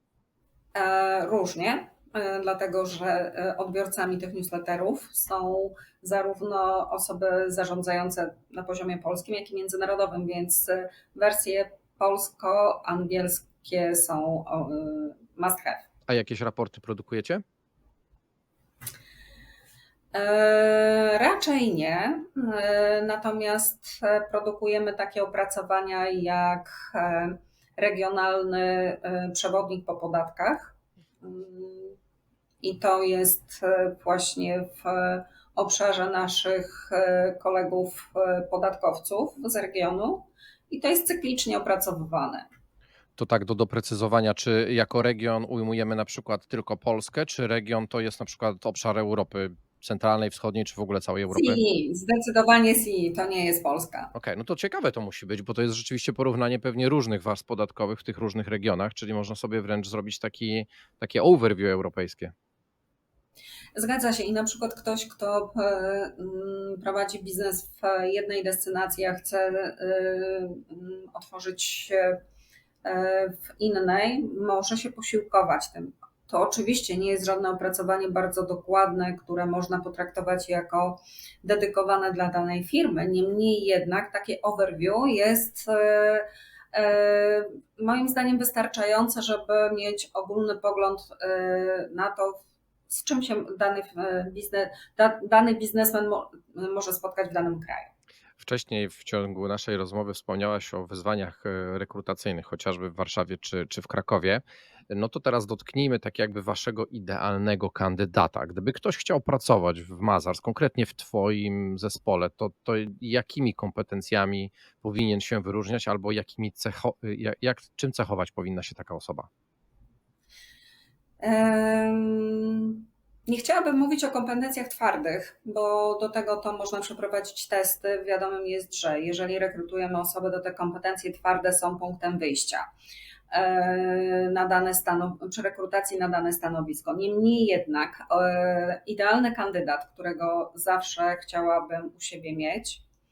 E, Różnie, e, dlatego że e, odbiorcami tych newsletterów są zarówno osoby zarządzające na poziomie polskim, jak i międzynarodowym, więc e, wersje polsko-angielskie są e, must have. A jakieś raporty produkujecie? E, Raczej nie. E, Natomiast e, produkujemy takie opracowania jak e, regionalny e, przewodnik po podatkach. I to jest e, właśnie w obszarze naszych e, kolegów e, podatkowców z regionu. I to jest cyklicznie opracowywane. To tak do doprecyzowania, czy jako region ujmujemy na przykład tylko Polskę, czy region to jest na przykład obszar Europy Centralnej, Wschodniej, czy w ogóle całej Europy? CI, zdecydowanie CI, to nie jest Polska. Okej, no to ciekawe to musi być, bo to jest rzeczywiście porównanie pewnie różnych warstw podatkowych w tych różnych regionach, czyli można sobie wręcz zrobić taki, takie overview europejskie. Zgadza się i na przykład ktoś, kto e, mm, prowadzi biznes w jednej destynacji, a chce e, mm, otworzyć e, w innej, może się posiłkować tym. To oczywiście nie jest żadne opracowanie bardzo dokładne, które można potraktować jako dedykowane dla danej firmy. Niemniej jednak takie overview jest moim zdaniem wystarczające, żeby mieć ogólny pogląd na to, z czym się dany, e, biznes, da, dany biznesmen mo, może spotkać w danym kraju. Wcześniej w ciągu naszej rozmowy wspomniałaś o wyzwaniach e, rekrutacyjnych, chociażby w Warszawie czy, czy w Krakowie. No to teraz dotknijmy tak jakby waszego idealnego kandydata. Gdyby ktoś chciał pracować w Mazars, konkretnie w twoim zespole, to, to jakimi kompetencjami powinien się wyróżniać albo jakimi cecho, jak, czym cechować powinna się taka osoba? Nie chciałabym mówić o kompetencjach twardych, bo do tego to można przeprowadzić testy. Wiadomym jest, że jeżeli rekrutujemy osoby, to te kompetencje twarde są punktem wyjścia e, na dane stanow- przy rekrutacji na dane stanowisko. Niemniej jednak e, idealny kandydat, którego zawsze chciałabym u siebie mieć,